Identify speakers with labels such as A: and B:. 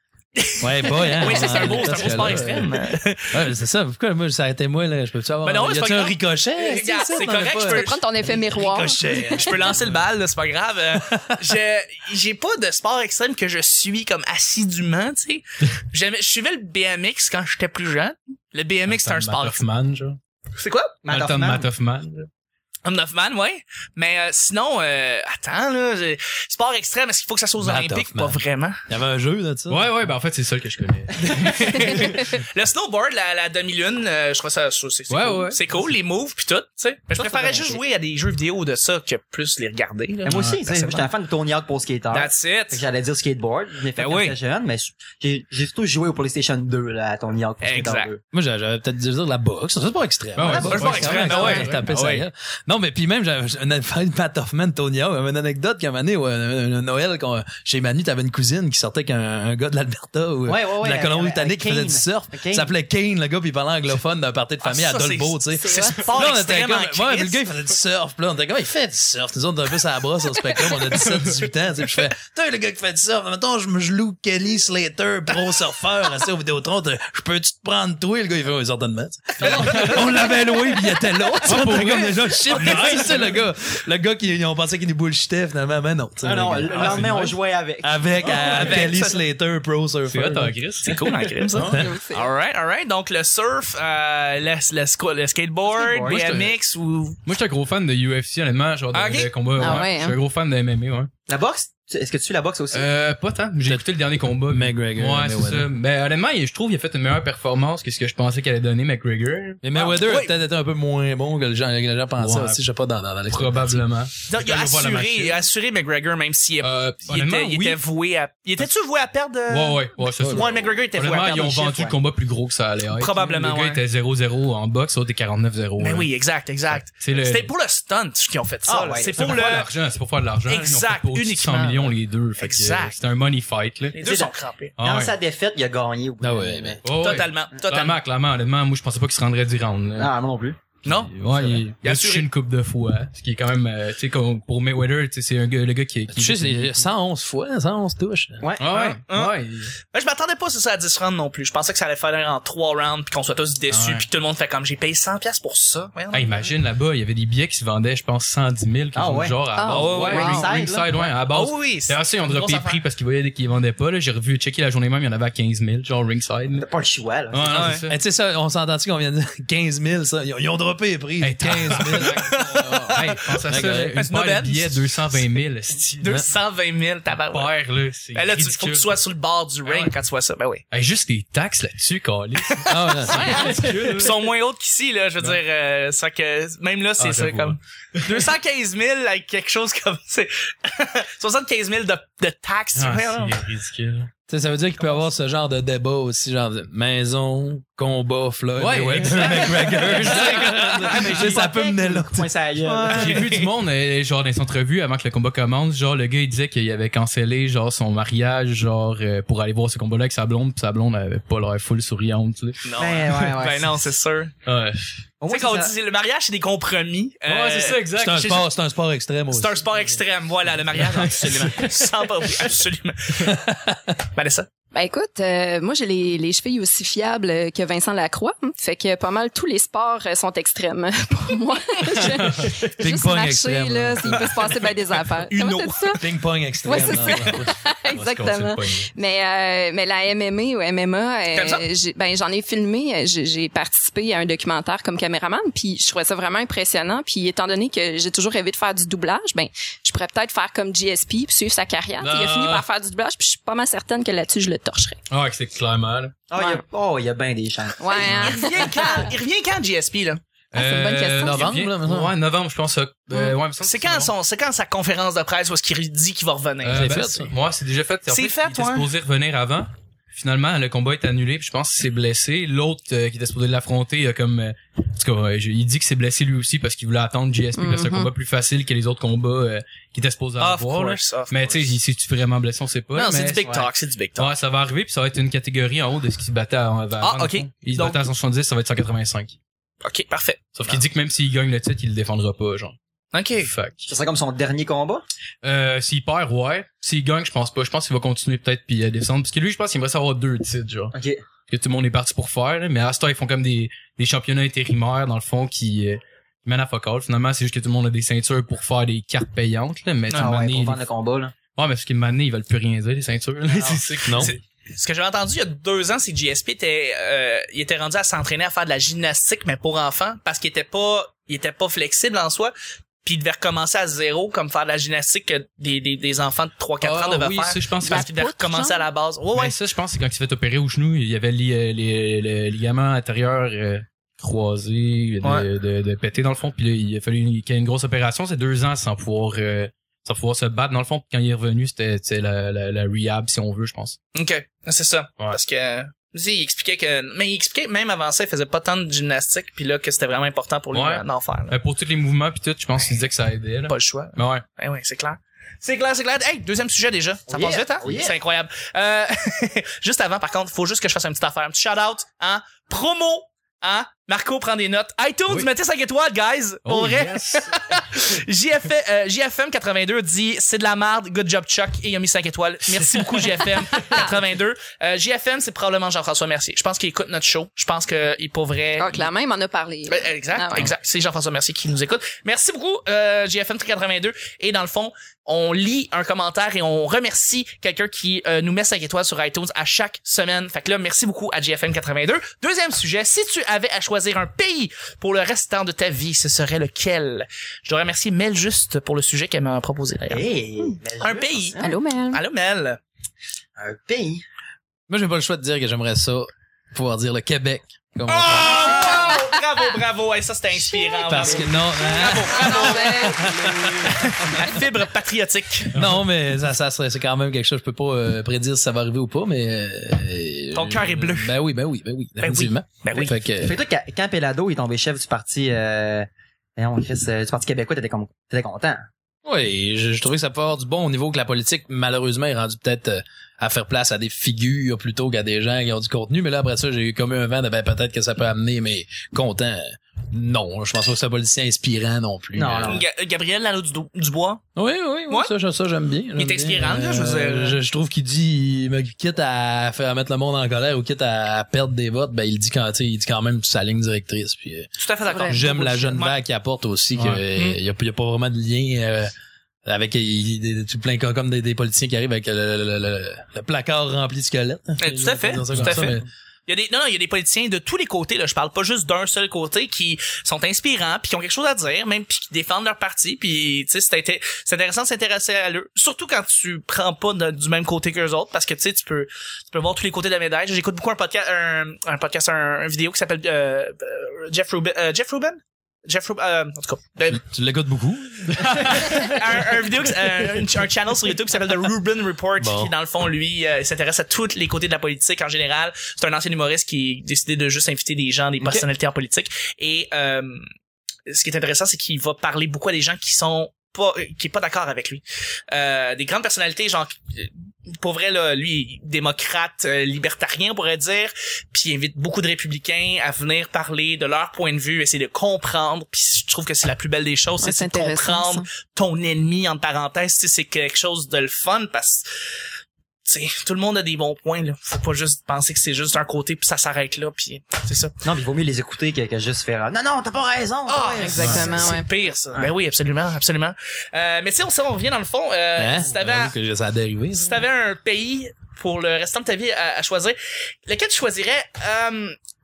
A: Ouais, boy, hein.
B: Oui, ça, c'est un beau, c'est un
A: Parce
B: beau
A: que
B: sport
A: là,
B: extrême.
A: euh, Ouais, c'est ça. Pourquoi, moi, s'arrêtais moi, là? Je peux-tu avoir.
B: Ben non,
A: y
B: c'est pas
A: a-tu un
B: grave.
A: ricochet?
B: Regarde,
A: C'est ça,
B: c'est
A: t'en as
B: correct,
A: pas.
B: je
C: Tu peux prendre ton effet miroir.
B: Ricochet. Je peux lancer le bal, là, c'est pas grave. Euh, je, j'ai pas de sport extrême que je suis comme assidûment, tu sais. J'aimais- Je suivais le BMX quand
A: Ah,
B: j'étais plus jeune. Le BMX, c'est un sport.
D: Matt Hoffman, genre.
B: C'est quoi?
D: Alton Matt Hoffman.
B: Homme d'Hoffman, ouais. Mais euh, sinon, euh, attends, là, j'ai- sport extrême, est-ce qu'il faut que ça soit aux
A: Matt
B: Olympiques?
A: Hoffman.
B: Pas vraiment.
A: Il y avait un jeu de ça.
D: Ouais, ouais, ben en fait, c'est ça que je connais.
B: Le snowboard, la, la demi-lune, euh, je crois ça, c'est c'est
D: Ouais,
B: cool.
D: ouais.
B: C'est cool, les moves puis tout, tu sais. Mais je
E: Ça,
B: préférais
E: c'est vraiment
B: juste
E: cool.
B: jouer à des jeux vidéo de ça que plus les regarder. là.
E: Mais moi aussi, tu sais,
B: personnellement.
E: j'étais un fan de Tony Hawk pour skater.
B: That's
E: Fait que
B: it.
E: j'allais dire skateboard. Je l'ai fait
B: Ben
E: quand
B: oui.
E: j'étais jeune, mais j'ai j'ai surtout joué au PlayStation 2, là, à Tony Hawk pour
B: Exact.
E: skater 2.
A: Moi, j'avais- j'avais peut-être dû dire la boxe. Ça, c'est pas extrême.
D: Ah ouais,
A: La
D: c'est
A: boxe,
B: pas
A: c'est
B: extrême,
A: quand même
B: ouais,
A: extrême,
B: ouais,
A: taper
B: ouais.
A: sa gueule. hein. Non, mais puis même, j'avais une affaire de Pat Hoffman, Tony Hawk, une anecdote qu'à un moment donné, ouais, un, un Noël, qu'on- chez Manu, t'avais une cousine qui sortait avec un, un gars de l'Alberta ou
E: Ouais, ouais, ouais,
A: de la
E: avec-
A: Colombie-Britannique
E: avec
A: qui faisait du
E: Kane.
A: surf.
E: Avec Kane.
A: Il s'appelait Kane, le gars, puis il parlait anglophone d'un party de famille
B: Ah,
A: à
B: ça, c'est-
A: Dolbeau, tu sais.
B: c'est
A: Puis
B: sport
A: là, on était
B: extrême
A: comme,
B: en
A: ouais, puis le
B: Christ.
A: gars, il faisait du surf. Puis là, on était comme, il fait du surf. Nous autres, on était un peu sur la brosse au spectrum. On a 17, 18 ans, tu sais. Puis je fais, t'as le gars qui fait du surf. Mettons, je me je loue Kelly Slater, pro surfeur, assis au Vidéotron. t'as- Je peux-tu te prendre toi? Le gars, il fait, ouais, certainement. tu sais. on l'avait loué, puis il était là. tu sais, on était comme déjà, shit, Ah, nice, tu sais, le gars. Le gars qui, ils ont pensé qu'il nous bullshitait, finalement, mais non, tu sais,
E: Ah non,
A: le
E: le
A: gars.
E: lendemain, on
D: nice.
E: jouait avec.
A: Avec, euh,
B: avec
A: Kelly
B: ça.
A: Slater, pro
D: C'est
A: surfeur.
D: hot
B: Ah,
D: en Chris.
B: C'est cool en crime, ça. Alright, alright. Donc, le surf, euh, le, le, squa- le skateboard,
D: Moi, j'étais-
B: BMX ou...
D: Moi, j'étais un gros fan de UFC, honnêtement, genre de,
B: Ah, ok.
D: de combat.
C: Ah
D: ouais.
C: ouais,
D: Je
C: hein.
D: suis un gros fan de MMA, ouais.
E: La boxe, tu- est-ce que tu suis la boxe aussi?
D: Euh, pas tant. J'ai écouté le dernier combat.
A: McGregor,
D: Ouais, c'est
A: Mayweather.
D: ça. Ben, honnêtement, il- je trouve qu'il a fait une meilleure performance que ce que je pensais qu'elle allait donner, McGregor.
A: Mais Mayweather
B: Ah,
A: a
B: oui.
A: peut-être été un peu moins bon que le gens, que les gens pensaient
D: Ouais.
A: aussi. Je sais pas, dans, dans, dans les-
D: Probablement.
B: Donc, il a
D: Je vois la
B: assuré,
D: machine.
B: il a assuré McGregor, même s'il
D: Euh,
B: il
D: honnêtement,
B: était, il
D: oui.
B: était voué à... Il était-tu voué à perdre? euh,
D: Ouais, ouais, ouais, c'est ça.
B: Ouais, McGregor était voué à
D: Probablement,
B: perdre.
D: ils ont
B: le
D: vendu
B: chiffre, ouais.
D: le combat plus gros que ça allait être.
B: Probablement,
D: Le gars
B: ouais.
D: était 0-0 en boxe, l'autre était 49-0.
B: Mais
D: là.
B: Ben oui, exact, exact.
D: C'est le-
B: C'était pour le stunt qu'ils ont fait ça.
E: Ah
B: là.
E: ouais,
B: c'est
D: C'est
B: pour
D: pour
B: le...
D: faire de l'argent, c'est pour faire de l'argent.
B: Exact,
D: Ils ont fait pas au-dessus de
B: uniquement.
D: 100 millions les deux. Fait que,
B: Exact.
D: euh, C'était un money fight, là.
B: Les
E: C'est
B: deux sont
E: dans-
B: crampés.
E: Dans
D: Ah ouais.
E: sa défaite, il a gagné. au bout
A: Ah
E: de-
A: ouais, mais-
D: Ouais, ben, oh. Ah, ouais.
B: Totalement, totalement.
D: Clairement, clairement, honnêtement, moi, je pensais pas qu'il se rendrait 10 rounds, là.
E: Ah, moi non plus.
B: Non?
D: Ouais, il, il
B: Il a
D: a
B: assuré.
D: touché une coupe de fois, ce qui est quand même, euh, tu sais, comme pour Mayweather, tu sais, c'est un gars, le gars qui, qui
A: Ben, Tu sais, c'est 111 fois, 111 touches.
E: Ouais.
D: Ah ouais,
B: Hein?
D: ouais.
B: Ben, je m'attendais pas à ça à 10 rounds non plus. Je pensais que ça allait faire en 3 rounds puis qu'on soit tous déçus
D: Ouais.
B: puis tout le monde fait comme j'ai payé 100 pièces pour ça. Voyons.
D: Ah, imagine là-bas, il y avait des billets qui se vendaient, je pense, 110 000, quelque
E: Ah
D: chose
E: ouais.
D: du genre à la
C: Ah
D: base.
B: ouais,
D: Ring-
E: ringside, là.
D: ringside, ouais, à la
B: Ah
D: base.
B: oui, c'est
D: D'ailleurs, ça, ils ont
B: grosse
D: droppé les
B: affaire.
D: prix parce qu'ils voyaient qu'ils vendaient pas, là. J'ai revu, checké la journée même, il y en avait à 15 000, genre ringside. là.
E: T'as pas le choix, là.
D: Ouais, non,
B: Ah, ouais.
D: c'est ça.
A: Eh, tu sais, ça, on s'entend-tu qu'on vient de dire 15 000, ça? Ils ont, ils ont droppé les prix.
D: Hey, 15 000. hey, pense à ça,
A: D'accord.
D: là, une
B: Parce que
D: paire
B: Nobel-
D: de billets, 220 000, c'est
B: 220 000
D: ta
B: tabarouettes.
D: paire, là, c'est
B: Ben là, tu, faut que tu
D: ridicule. Ah
B: sois sur le bord du ring
D: ouais.
B: quand tu vois ça. Ben oui.
D: Hey, juste les taxes là-dessus, calé.
A: Ah, ouais, c'est-
B: Ils sont moins hautes qu'ici, là. Je veux dire, euh, ça que, même là, c'est
D: Ah,
B: ça,
D: j'avoue,
B: comme, 215 000 avec quelque chose comme, c'est, 75 000 de, de taxes.
D: Ah,
B: voyons.
D: c'est ridicule.
A: Tu sais, ça veut dire qu'il peut y avoir ce genre de débat aussi, genre de maison, combat, Floyd.
D: Ouais,
A: Mayweather, McGregor. Tu sais, ça peut mener là.
E: Point ça
D: J'ai vu du monde, euh, genre, dans les entrevues avant que le combat commence, genre, le gars, il disait qu'il avait cancellé, genre, son mariage, genre, euh, pour aller voir ce combat-là avec sa blonde, pis sa blonde avait pas l'air full souriante, tu sais.
B: Non.
E: Ben, ouais, ouais.
B: Ben non, c'est sûr.
E: Au
D: Ouais.
B: Tu
E: moins,
B: sais qu'on
E: ça-
B: dit, le mariage, c'est des compromis. Euh,
D: exact.
A: C'est un sport, c'est un sport extrême aussi.
B: C'est un sport extrême, voilà, le mariage, absolument. Sans pas, oui, absolument. Vanessa?
C: Ben écoute, euh, moi j'ai les, les chevilles aussi fiables euh, que Vincent Lacroix, hein. fait que pas mal tous les sports euh, sont extrêmes pour moi. Je- juste
A: Ping-pong
C: marcher
A: extrême,
C: là,
A: là.
C: il peut se passer bien des affaires.
B: Uno.
C: Comment t'as dit
A: Ping-pong extrême.
C: Ouais, c'est ça. ça? Exactement. Mais euh, mais la MMA ou MMA, euh,
B: T'aimes ça?
C: j'ai- ben j'en ai filmé, euh, j'ai j'ai participé à un documentaire comme caméraman, puis je trouvais ça vraiment impressionnant. Puis étant donné que j'ai toujours rêvé de faire du doublage, ben je pourrais peut-être faire comme GSP, puis suivre sa carrière. Puis Il a
D: Ah.
C: fini par faire du doublage, puis je suis pas mal certaine que là-dessus je le torcherais.
D: Ah, ouais, c'est clairement, là.
E: Ah, il y a- Oh, il y a bien des chances.
C: Ouais. hein?
B: Il revient quand, il revient quand, GSP, là?
C: Ah, c'est une bonne question.
A: novembre,
D: il revient-
A: là, me semble.
D: Ouais, Euh, novembre, je pense. euh, euh, ouais, me semble
B: C'est
D: que
B: quand
D: bon.
B: son, c'est quand sa conférence de presse où est-ce qu'il dit qu'il va revenir?
D: Euh,
A: J'ai
D: ben,
A: fait,
D: c'est-
A: ça.
D: Ouais, c'est déjà fait. En
B: hein. C'est fait,
D: Il était
B: ouais.
D: supposé revenir avant. Finalement, le combat est annulé, puis je pense qu'il s'est blessé. L'autre euh, qui était supposé l'affronter, il a comme... euh, en tout cas, euh, je- il dit qu'il s'est blessé lui aussi parce qu'il voulait attendre GSP, parce que c'est un
C: Mhm.
D: combat plus facile que les autres combats euh, qu'il était supposé
B: Mm-hmm. Of
D: avoir. là.
B: course, of
D: Mais
B: course.
D: tu sais, si tu vraiment blessé, on sait pas.
B: Non,
D: mais-
B: c'est du big
E: ouais.
B: talk, c'est du big talk.
D: Ouais, ça va arriver, puis ça va être une catégorie en haut de ce qui se battait avant.
B: Ah,
D: dans le
B: ok.
D: fond. Il se
B: Donc-
D: battait à 170, ça va être 185.
B: Ok, parfait.
D: Sauf qu'il dit que même s'il gagne le titre, il le défendra pas, genre.
B: Ok.
D: Fuck.
E: Ce serait comme son dernier combat.
D: Euh, s'il perd, ouais. S'il gagne, je pense pas. Je pense qu'il va continuer peut-être puis euh, descendre. Parce que lui, je pense qu'il aimerait savoir deux titres, genre.
E: OK.
D: Que tout le monde est parti pour faire, là. Mais à ce temps, ils font comme des, des championnats intérimaires, dans le fond, qui, euh, qui mènent à fuck all. Finalement, c'est juste que tout le monde a des ceintures pour faire des cartes payantes, là. Mais tu sais,
E: Ah
D: une
E: ouais,
D: année,
E: pour
D: ils-
E: vendre le combat, là.
D: Ouais, mais parce qu'une année, ils veulent plus rien dire, les ceintures, là. C'est ça que non.
B: C'est- Ce que j'avais entendu il y a deux ans, c'est que GSP était, euh, il était rendu à s'entraîner à faire de la gymnastique, mais pour enfants, parce qu'il était pas il était pas flexible en soi. Puis il devait recommencer à zéro, comme faire de la gymnastique que des, des, des enfants de 3-4
D: Ah,
B: ans devaient
D: oui,
B: faire.
D: ça, je pense que
B: parce
D: c'est-
B: qu'il devait
C: poutre,
B: recommencer
C: genre?
B: à la base. Ouais, ouais.
D: Mais ça, je pense que c'est quand il s'est fait opérer au genou, il y avait les, euh, les, les ligaments antérieurs euh, croisés, de,
B: Ouais.
D: de, de péter dans le fond. Puis là, il a fallu une- qu'il y ait une grosse opération. C'est deux ans sans pouvoir, euh, sans pouvoir se battre. Dans le fond, Puis quand il est revenu, c'était c'était la, la, la rehab, si on veut, je pense.
B: OK, c'est ça.
D: Ouais.
B: Parce que euh, si, il expliquait que mais il expliquait même avant ça, il faisait pas tant de gymnastique puis là que c'était vraiment important pour lui
D: Ouais.
B: euh, d'en faire. là.
D: Euh, pour tous les mouvements, puis tout, je pense qu'il disait que ça aidait. Là.
B: Pas le choix.
D: Mais ouais.
B: Eh oui, c'est clair. C'est clair, c'est clair. Hey, deuxième sujet déjà. Ça
E: Oh
B: passe
E: yeah,
B: vite, hein?
E: oh yeah.
B: C'est incroyable. Euh, juste avant, par contre, faut juste que je fasse une petite affaire, un petit shout-out, hein? Promo, hein? Marco prend des notes. iTunes,
D: Oui.
B: mettez 5 étoiles, guys! Au
D: Oh,
B: vrai.
D: yes.
B: JF, euh, JFM82 dit c'est de la merde, good job Chuck, et il a mis 5 étoiles. Merci beaucoup JFM82. Euh, JFM, c'est probablement Jean-François Mercier. Je pense qu'il écoute notre show. Je pense qu'il pour vrai.
C: Ah, clairement, il m'en a parlé.
B: Ben, Exact,
C: Ah ouais.
B: exact. C'est Jean-François Mercier qui nous écoute. Merci beaucoup, euh, JFM82. Et dans le fond, on lit un commentaire et on remercie quelqu'un qui euh, nous met 5 étoiles sur iTunes à chaque semaine. Fait que là, merci beaucoup à JFM82. Deuxième sujet, si tu avais à choisir un pays pour le restant de ta vie, ce serait lequel? Je dois remercier Mel Juste pour le sujet qu'elle m'a proposé d'ailleurs.
E: Hey, mais
B: Un
E: là,
B: pays.
C: Allô, Mel?
B: Allô, Mel.
E: Un pays.
A: Moi, j'ai pas le choix de dire que j'aimerais ça, pouvoir dire le Québec. comme on
B: Oh!
A: parle.
B: bravo, bravo. Hey, ça, c'était inspirant.
A: Parce que
B: bravo.
A: non, hein,
B: Bravo, bravo. La
E: Le-
B: fibre patriotique.
A: non, mais ça, ça serait, c'est quand même quelque chose. Je peux pas euh, prédire si ça va arriver ou pas, mais euh,
B: Ton
A: euh,
B: cœur est bleu.
A: Ben oui, ben oui, ben oui,
B: Ben oui.
A: définitivement.
B: Ben oui.
A: Fait que,
E: Fait que toi, quand- quand Pelado est tombé chef du parti, euh, on Chris, euh, du parti québécois, t'étais con- t'étais content.
A: Oui, je, je trouvais que ça peut avoir du bon au niveau que la politique, malheureusement, est rendue peut-être euh, à faire place à des figures plutôt qu'à des gens qui ont du contenu. Mais là, après ça, j'ai eu comme eu un vent de ben, peut-être que ça peut amener, mais content. euh, Non, je pense pas que c'est un politicien inspirant non plus.
E: Non,
A: Euh,
E: non.
B: Ga- Gabriel Lalo du Dubois.
A: Oui, oui, oui,
B: Ouais.
A: ça, je- ça, j'aime bien. j'aime
B: est
A: bien. Euh,
B: inspirant, là, je veux dire.
A: Je, je trouve qu'il dit, il me- quitte à faire à mettre le monde en colère ou quitte à perdre des votes, ben il dit quand, tu sais, il dit quand même sa ligne directrice. Puis, euh,
B: Tout à fait d'accord.
C: Ouais.
A: J'aime la jeune
B: Ouais.
A: vague qui apporte aussi qu'il
D: Ouais. Hum.
A: n'y a, y a pas vraiment de lien euh, avec il- des- tout plein comme comme des, des politiciens qui arrivent avec le, le- le- le- le placard rempli de squelettes.
B: Eh, tout à fait,
A: Dire ça
B: tout
A: comme
B: à
A: ça,
B: fait.
A: mais-
B: Il y a des, non, non, il y a des politiciens de tous les côtés, là. Je parle pas juste d'un seul côté qui sont inspirants, puis qui ont quelque chose à dire, même puis qui défendent leur parti, puis tu sais, c'est inté- c'est intéressant de s'intéresser à eux. Surtout quand tu prends pas de- du même côté que les autres, parce que tu sais, tu peux, tu peux voir tous les côtés de la médaille. J'écoute beaucoup un podcast, un, un podcast, un, un vidéo qui s'appelle euh, euh, Jeff Rubin, euh, Jeff Rubin. Jeff Rubin, euh, en tout cas, ben,
A: Tu l'écoutes beaucoup.
B: un, un vidéo, qui- un, un- un channel sur YouTube qui s'appelle The Rubin Report,
A: Bon.
B: qui dans le fond lui euh, s'intéresse à tous les côtés de la politique en général. C'est un ancien humoriste qui a décidé de juste inviter des gens, des personnalités en politique. Et euh, ce qui est intéressant, c'est qu'il va parler beaucoup à des gens qui sont pas euh, qui est pas d'accord avec lui. Euh, des grandes personnalités, genre euh, pour vrai là, lui démocrate, euh, libertarien on pourrait dire, puis il invite beaucoup de républicains à venir parler de leur point de vue, essayer de comprendre. Puis je trouve que c'est la plus belle des choses,
C: Ouais,
B: c'est de
C: c'est intéressant,
B: comprendre ton ennemi en parenthèse, tu sais, c'est quelque chose de le fun parce tu sais, tout le monde a des bons points là. Faut pas juste penser que c'est juste un côté puis ça s'arrête là puis c'est ça.
E: Non, mais il vaut mieux les écouter que, que juste faire euh, Non, non, t'as pas raison.
B: Ah,
E: t'as pas raison.
C: Ah, exactement,
B: c'est
C: ouais.
B: c'est pire ça. Ben oui, absolument, absolument. Euh, mais si on, si on revient dans le fond, euh,
A: Hein?
B: si t'avais
A: J'avoue que ça a dérivé.
B: si
A: ça.
B: t'avais un pays pour le restant de ta vie à, à choisir, lequel tu choisirais euh,